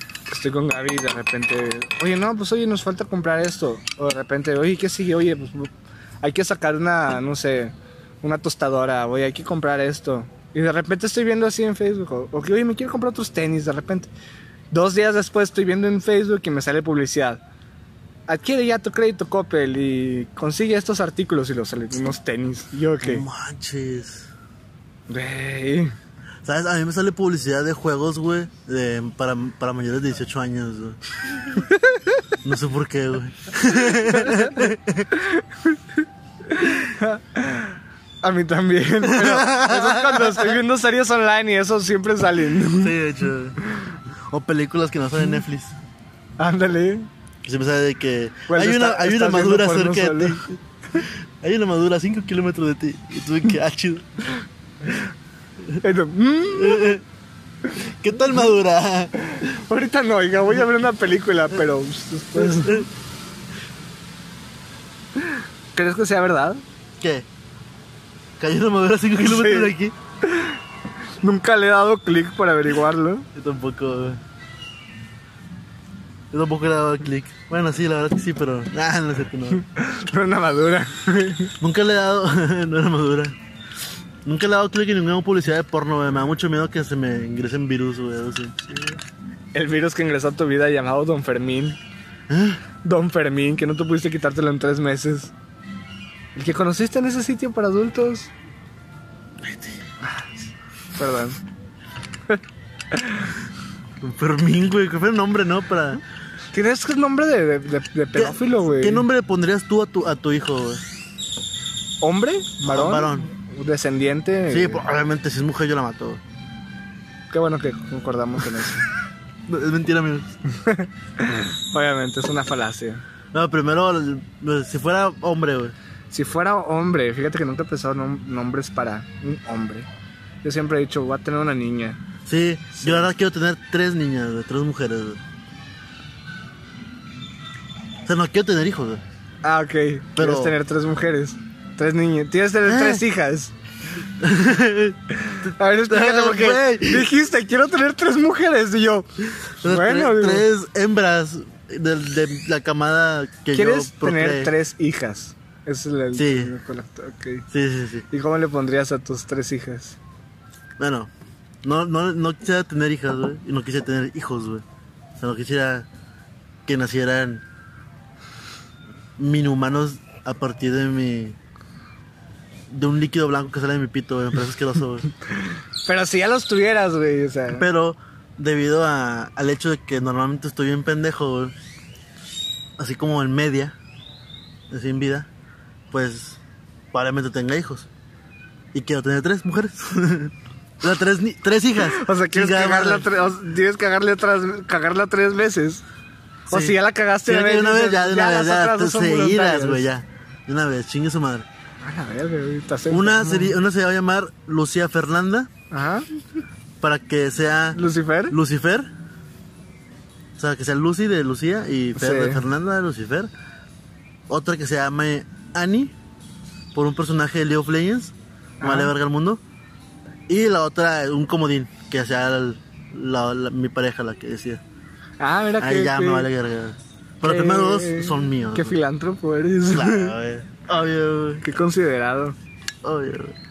que estoy con Gaby y de repente, oye, no, pues oye, nos falta comprar esto. O de repente, oye, ¿qué sigue? Oye, pues hay que sacar una, no sé, una tostadora, oye, hay que comprar esto. Y de repente estoy viendo así en Facebook, o o que, oye, me quiero comprar otros tenis, de repente. Dos días después estoy viendo en Facebook y me sale publicidad. Adquiere ya tu crédito Coppel y consigue estos artículos y los unos tenis. Y Yo No que, manches. güey, ¿Sabes? A mí me sale publicidad de juegos, güey, de- para, para mayores de 18 años, güey. No sé por qué, güey. a mí también. Pero eso es cuando estoy viendo series online y eso siempre salen. Sí, de hecho. O películas que no salen en Netflix. Ándale. Que siempre sale de que Pues hay, está- una, hay una estás viendo madura porno cerca de ti. solo. Hay una madura a 5 kilómetros de ti. Y tú, que ah, chido. Pero, mm, ¿Qué tal madura? ahorita no, oiga, voy a ver una película, pero pues, después. ¿Crees que sea verdad? ¿Qué? Que hay una madura a 5 kilómetros Sí. de aquí. Nunca le he dado clic para averiguarlo. Yo tampoco, güey. Yo tampoco le he dado clic. Bueno, sí, la verdad que sí, pero. Ah, no sé que no. Pero una madura. Nunca le he dado. no era madura. Nunca le he dado clic en ninguna publicidad de porno, güey. Me da mucho miedo que se me ingresen virus, güey. algo así. El virus que ingresó a tu vida llamado Don Fermín. Don Fermín, que no te pudiste quitártelo en tres meses. El que conociste en ese sitio para adultos. Ah, Perdón. Don Fermín, güey. ¿Qué fue el nombre, no? Para. Tienes que nombre de, de, de- de pedófilo, güey. ¿Qué nombre le pondrías tú a tu, a tu hijo, güey? ¿Hombre? ¿Varón? varón. ¿Descendiente? Sí, pues, obviamente, si es mujer, yo la mato. güey. Qué bueno que concordamos en eso. No, es mentira, amigos. Obviamente, es una falacia. No, primero, eh, si fuera hombre, güey. Si fuera hombre, fíjate que nunca he pensado nom- nombres para un hombre. Yo siempre he dicho, voy a tener una niña. Sí, yo la verdad quiero tener tres niñas, güey, tres mujeres, güey. O sea, no quiero tener hijos, güey. Ah, ok. Quieres tener tres mujeres. Tres niñas. Tienes que tener Eh. tres hijas. A ver, explícate porque Güey. dijiste, quiero tener tres mujeres. Y yo, O sea, bueno, tres, digo, tres hembras de, de la camada que quieres yo procreé. tener tres hijas. Es el, el- Sí. el- ok. Sí, sí, sí. ¿Y cómo le pondrías a tus tres hijas? Bueno, no, no, no quisiera tener hijas, güey. Y no quisiera tener hijos, güey. O sea, no quisiera que nacieran minihumanos a partir de mi... De un líquido blanco que sale de mi pito, güey. Me parece asqueroso, güey. Pero si ya los tuvieras, güey, o sea. Pero debido a- al hecho de que normalmente estoy bien pendejo, güey, así como en media, así en vida, pues probablemente tenga hijos. Y quiero tener tres mujeres. o sea, tres, ni- tres hijas. O sea, quieres Chingada cagarla, madre. tre- o sea, tienes cagarle otras, cagarla tres veces. O Sí. si ya la Sí, cagaste de una vez, ya, de una vez, las ya, otras tres dos son seguidas, voluntarias. güey, ya. De una vez, chingue su madre. A la verga, güey, estás Una, enfermo. sería, una se va a llamar Lucía Fernanda, Ajá. para que sea Lucifer. Lucifer. O sea, que sea Lucy de Lucía y Fer Sí. de Fernanda de Lucifer. Otra que se llame Annie, por un personaje de Leo of Legends, vale verga el mundo. Y la otra, un comodín, que sea el- la- la- mi pareja, la que decía. Ah, mira Ahí que. ya que- Eh, me vale verga. Pero los que- primeros dos son míos. Qué güey. filántropo eres. Claro, güey. Obvio, güey. Qué considerado. Obvio, güey.